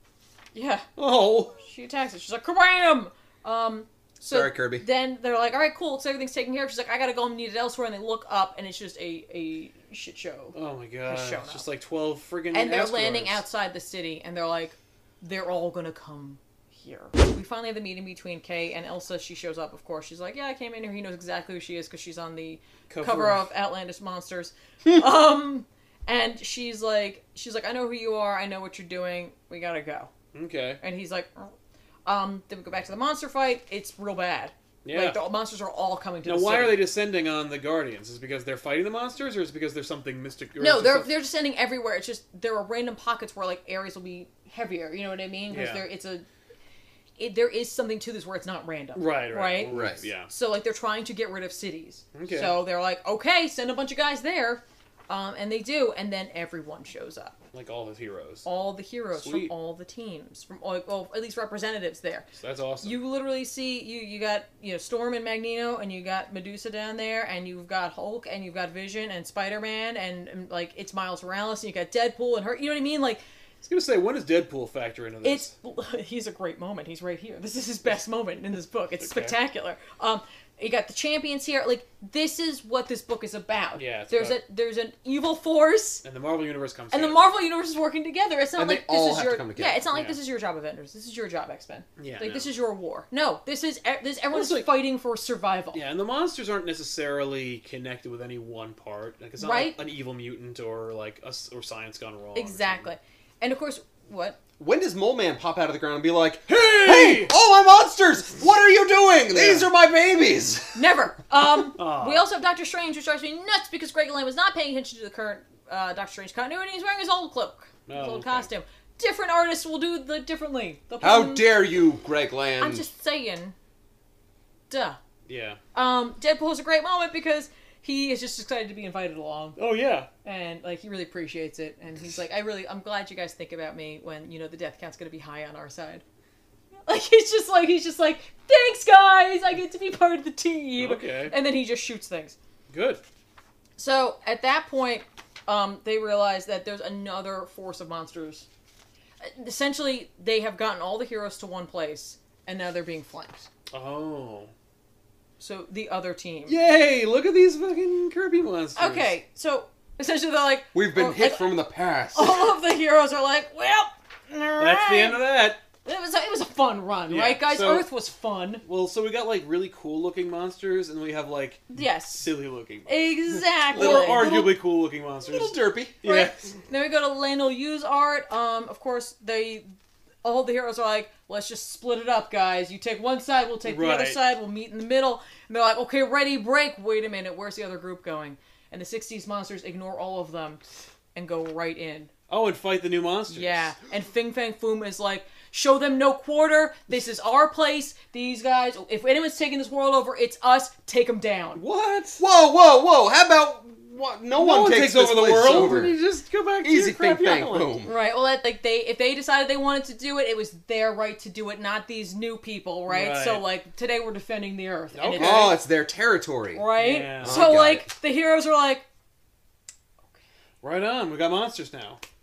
Yeah. Oh, She attacks it. She's like, "Kabam!" Um. So Sorry, Kirby. Then they're like, "All right, cool. So everything's taken care of." She's like, "I gotta go. I'm needed elsewhere." And they look up, and it's just a a shit show. oh my god! Just showing It's up. just like twelve friggin' and they're asteroids. landing outside the city and they're like they're all gonna come here we finally have the meeting between kay and elsa she shows up of course she's like yeah i came in here he knows exactly who she is because she's on the cover, of outlandish monsters um and she's like she's like i know who you are i know what you're doing we gotta go Okay. and he's like "Oh." um then we go back to the monster fight it's real bad Yeah. like the monsters are all coming to now, the why city. are they descending on the Guardians? Is it because they're fighting the monsters, or is it because there's something mystic? or No, they're is there some- they're just sending everywhere. It's just there are random pockets where like areas will be heavier. You know what I mean? Because Yeah. there it's a it, there is something to this where it's not random. right, right, Right. Right. Yeah. So like they're trying to get rid of cities. Okay. So they're like, okay, send a bunch of guys there, um, and they do, and then everyone shows up. Like all his heroes. All the heroes Sweet. from all the teams, from all, well, at least representatives there. So that's awesome. You literally see you you got you know Storm and Magneto and you got Medusa down there and you've got Hulk and you've got Vision and Spider Man and, and, like it's Miles Morales and you got Deadpool and her you know what I mean like I was gonna say, when does Deadpool factor into this? it's he's a great moment he's right here this is his best moment in this book it's Okay. spectacular um you got the champions here like this is what this book is about Yeah, it's there's about- a there's an evil force and the Marvel universe comes. and the together. Marvel universe is working together. It's not And they like all this is have your to come together. yeah. It's not like Yeah. this is your job, Avengers. This is your job, X Men. Yeah, like no. this is your war. No, this is e- this everyone's Also, like- fighting for survival. Yeah, and the monsters aren't necessarily connected with any one part. Like it's not Right? like an evil mutant or like us or science gone wrong. or exactly. And of course, what When does Mole Man pop out of the ground and be like, something. "Hey, all my monsters! What are you doing? These Yeah. are my babies!" Never. Um, Ah. Aw. we also have Doctor Strange, which drives me nuts because Greg Land was not paying attention to the current uh, Doctor Strange continuity. He's wearing his old cloak, his Oh, old okay. costume. Different artists will do the differently. They'll put How them- dare you, Greg Land? I'm just saying. Duh. Yeah. Um, Deadpool's a great moment because he is just excited to be invited along. Oh yeah. and like he really appreciates it and he's like i really i'm glad you guys think about me when you know the death count's going to be high on our side like he's just like he's just like thanks guys i get to be part of the team Okay. and then he just shoots things Good. so at that point um, they realize that there's another force of monsters essentially they have gotten all the heroes to one place and now they're being flanked Oh. so the other team Yay! Look at these fucking Kirby monsters. okay so essentially they're like We've been oh, hit like, from the past. all of the heroes are like well That's the end of that. It was a, it was a fun run, Yeah, right, guys? so- Earth was fun. Well, so we got like really cool looking monsters, and we have like Yes, silly looking, exactly. or Little arguably cool looking monsters. little derpy. Right? Yes. Then we go to Lionel Yu's art. Um, of course they, all the heroes are like, let's just split it up, guys. You take one side, we'll take the other Right. side. We'll meet in the middle. And they're like, okay, ready, break. Wait a minute, where's the other group going? And the '60s monsters ignore all of them, and go right in. Oh, and fight the new monsters. Yeah, and Fing Fang Foom is like, show them no quarter. This is our place. These guys, if anyone's taking this world over, it's us. Take them down. What? Whoa, whoa, whoa! How about what? No, No one takes, this over the place world. over. You just go back to Easy, your fing, crappy bang, island. boom. Right. Well, that, like they, if they decided they wanted to do it, it was their right to do it, not these new people, right? Right. So like today we're defending the earth, and it's, Oh, it's their territory. right. Yeah. Oh, So got like the heroes are like, Right on. We got monsters now.